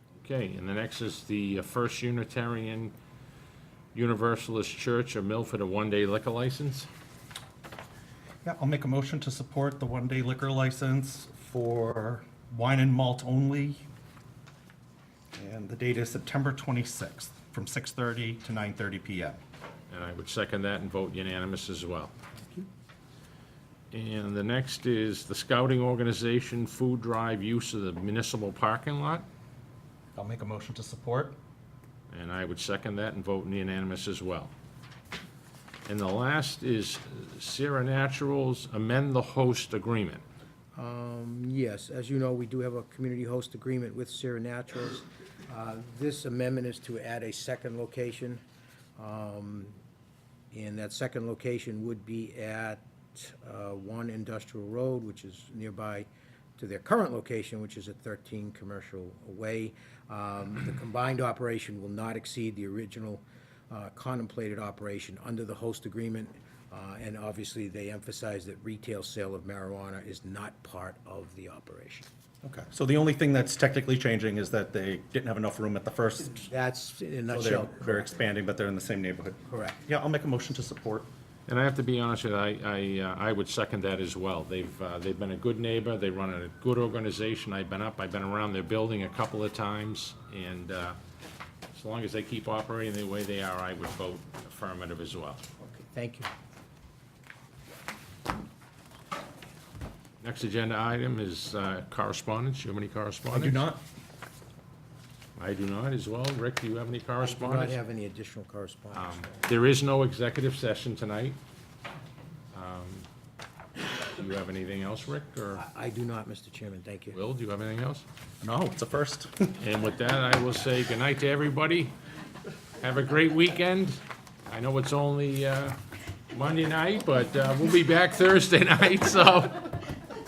Okay, and the next is the uh, First Unitarian Universalist Church of Milford, a one-day liquor license. Yeah, I'll make a motion to support the one-day liquor license for wine and malt only. And the date is September 26th, from 6:30 to 9:30 PM. And I would second that and vote unanimous as well. And the next is the Scouting Organization Food Drive Use of the Municipal Parking Lot. I'll make a motion to support. And I would second that and vote unanimous as well. And the last is Sierra Naturals Amend the Host Agreement. Yes, as you know, we do have a community host agreement with Sierra Naturals. Uh, This amendment is to add a second location, um, and that second location would be at uh, One Industrial Road, which is nearby to their current location, which is at 13 Commercial Way. Um, The combined operation will not exceed the original uh, contemplated operation under the host agreement, uh, and obviously, they emphasize that retail sale of marijuana is not part of the operation. Okay, so the only thing that's technically changing is that they didn't have enough room at the first, That's in a so they're, nutshell. they're expanding, but they're in the same neighborhood. Correct. Yeah, I'll make a motion to support. And I have to be honest with you, I, I, uh, I would second that as well. They've, uh, they've been a good neighbor, they run a good organization. I've been up, I've been around their building a couple of times, and uh, as long as they keep operating the way they are, I would vote affirmative as well. Okay, Thank you. Next agenda item is uh, correspondence. You have any correspondence? I do not as well. Rick, do you have any I do not correspondence? have any additional correspondence. There is no executive session tonight. Um, Do you have anything else, Rick, or I- I do not, Mr. Chairman, thank you. Will, do you have anything else? No, it's a first. And with that, I will say goodnight to everybody. Have a great weekend. I know it's only uh, Monday night, but uh, we'll be back Thursday night, so.